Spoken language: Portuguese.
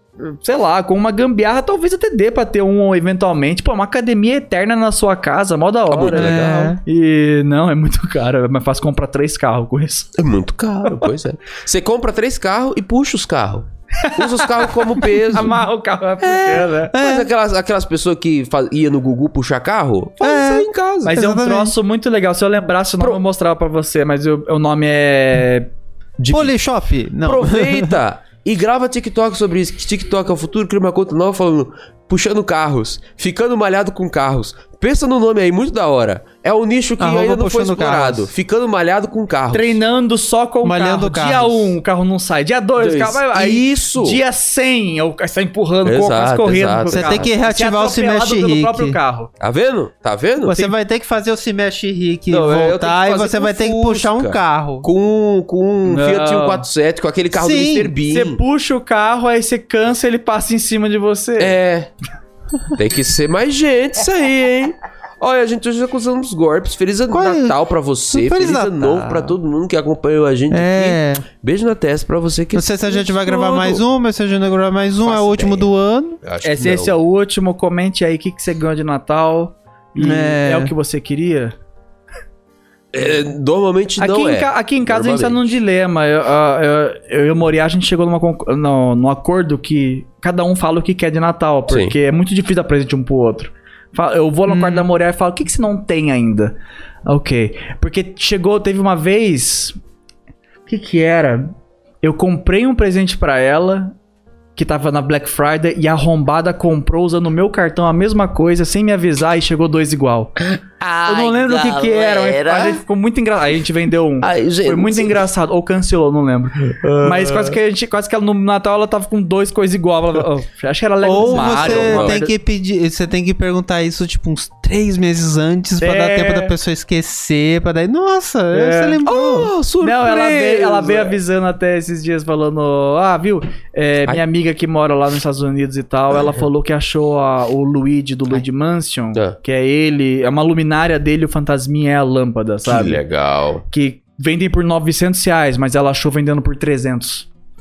Sei lá, com uma gambiarra talvez até dê pra ter um eventualmente. Pô, uma academia eterna na sua casa, mó da hora. É muito né? legal. E não, é muito caro, é mais fácil comprar três carros com isso. É muito caro, pois é. Você compra três carros e puxa os carros. Usa os carros como peso. Amarra o carro, é, né? Mas aquelas, aquelas pessoas que faz, ia no Gugu puxar carro, faz isso aí em casa. Mas é um Exatamente. troço muito legal. Se eu lembrasse o nome, eu mostrava pra você, mas eu- o nome é. Polishop? Não. Aproveita e grava TikTok sobre isso. Que TikTok é o futuro, cria uma conta nova falando, puxando carros, ficando malhado com carros. Pensa no nome aí, muito da hora. É um nicho que Arroba ainda não foi puxando explorado. carros. Ficando malhado com carros. Treinando só com o Malhando carro. Dia carros. 1, um, o carro não sai. Dia 2, o Dois. carro vai. Aí, Isso! Dia 100, é o cara tá está empurrando o corpo, Exato, mas correndo. exato, com o Você carro. tem que reativar o Ser atropelado Smash pelo Rick. próprio carro. Tá vendo? Tá vendo? Você vai ter que fazer o se mexe Rick Não, é, eu tenho que voltar e fazer você com vai ter que Fusca. puxar um carro. Com, com um Não. Fiat 147, com aquele carro Sim, do Mr. Bean. Você puxa o carro, aí você cansa, ele passa em cima de você. É. Tem que ser mais gente isso aí, hein? Olha, gente, hoje acusando os golpes. Feliz ano Qual é? Natal pra você. Feliz Feliz, ano Natal. novo pra todo mundo que acompanhou a gente É. aqui. Beijo na testa pra você que tá Não sei se a gente vai tudo. gravar mais um, mas se a gente não gravar mais um, é o Faço último ideia. do ano. Eu acho É, que se esse é não. o último, comente aí o que, que você ganhou de Natal. E É. é o que você queria? É, normalmente não Aqui, é. em ca- aqui em casa a gente tá num Normalmente. dilema. Eu, a- eu, eu e o Moriá, a gente chegou numa, conc- no- num acordo que cada um fala o que quer de Natal, porque é muito difícil dar presente um pro outro. Fa- Eu vou no Hum. quarto da Moriá e falo, o que, que você não tem ainda? Ok. Porque chegou, teve uma vez. O que que era? Eu comprei um presente pra ela, que tava na Black Friday, e a arrombada comprou usando o meu cartão a mesma coisa, sem me avisar, e chegou dois igual. eu não lembro o que que era, mas- mas aí ficou muito engraçado. Aí a gente vendeu um. Ai, gente, Foi muito engraçado. Ou cancelou, não lembro. Mas quase que a gente, quase que ela, no Natal ela tava com dois coisas igual. Ela, oh, acho que era legal. Ou Mario, você uma tem merda. que pedir, você tem que perguntar isso tipo uns três meses antes pra dar É. tempo da pessoa esquecer, pra daí, nossa, É. você lembrou? Não, ela veio, ela veio avisando até esses dias, falando: Ah, viu? É, minha amiga que mora lá nos Estados Unidos e tal, ela falou que achou a- o Luigi do Luigi Mansion, Ah. Tá. que é ele, é uma luminária dele, o fantasminha é a lâmpada, Que sabe? legal. Que vendem por 900 reais, mas ela achou vendendo por 300